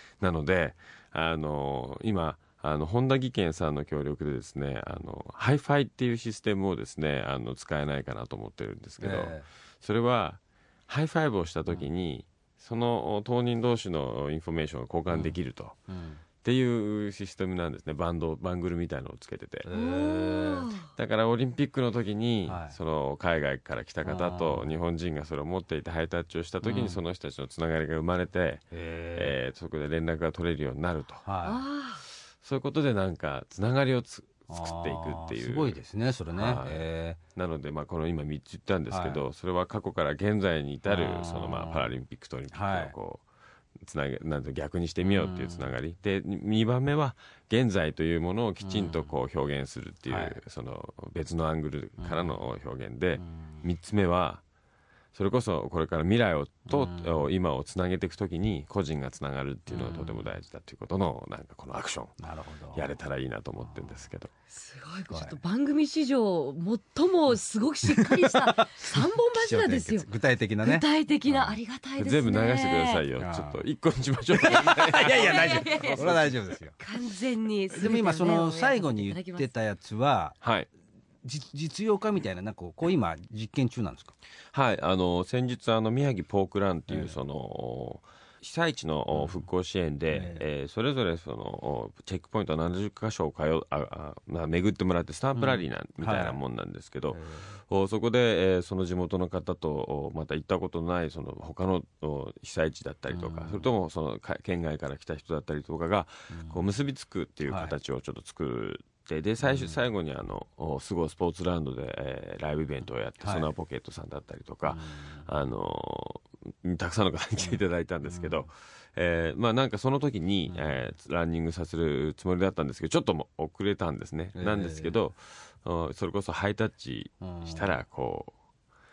なのであの今あの本田技研さんの協力でですねあのハイファイっていうシステムをですねあの使えないかなと思ってるんですけど、えそれはハイファイブをした時に、その当人同士のインフォメーションを交換できると、えっていうシステムなんですねバンド番組みたいのをつけてて。ええだからオリンピックの時に、はいその海外から来た方とあー日本人がそれを持っていてハイタッチをした時に、うんその人たちのつながりが生まれて、ええーそこで連絡が取れるようになるとえはいあそういうことでなんかつながりをつ作っていくっていあうーすごいですねそれね、はいえなので、まあ、この今3つ言ったんですけど、それは過去から現在に至るあーそのまあパラリンピックとオリンピックはいのこう、つなげなんて逆にしてみようっていうつながり、で2番目は現在というものをきちんとこう表現するっていう、はいその別のアングルからの表現でう、ん3つ目はそれこそこれから未来をと、今をつなげていくときに個人がつながるっていうのがとても大事だということのなんかこのアクションなるほどやれたらいいなと思ってるんですけど。ーすごいちょっと番組史上最もすごくしっかりした 三本柱ですよ貴重な具体的な具ね体的なありがたいですね全部流してくださいよあーちょっと一個にしましょういやいや大いやいやい丈や夫それは大丈夫ですよ完全に全てをねでも今その最後にお願いさせて言いっただてきたやつははいじ実用化みたいななんかこうこう今実験中なんですかはいあの先日あの宮城ポークランっていうその、被災地のお復興支援で、ええーそれぞれそのおチェックポイント70箇所を通うああまあ巡ってもらってスタンプラリーなん、みたいなもんなんですけど、おそこで、えーその地元の方とおまた行ったことのないその他のお被災地だったりとか、それともそのか県外から来た人だったりとかが、こう結びつくっていう形をちょっと作って、で最終最後にあのおスゴスポーツランドで、えーライブイベントをやって、はいソナーポケットさんだったりとか、あのーたくさんの方に来ていただいたんですけど、えーまあ、なんかその時に、えーランニングさせるつもりだったんですけどちょっともう遅れたんですね、ええなんですけどうんそれこそハイタッチしたらこう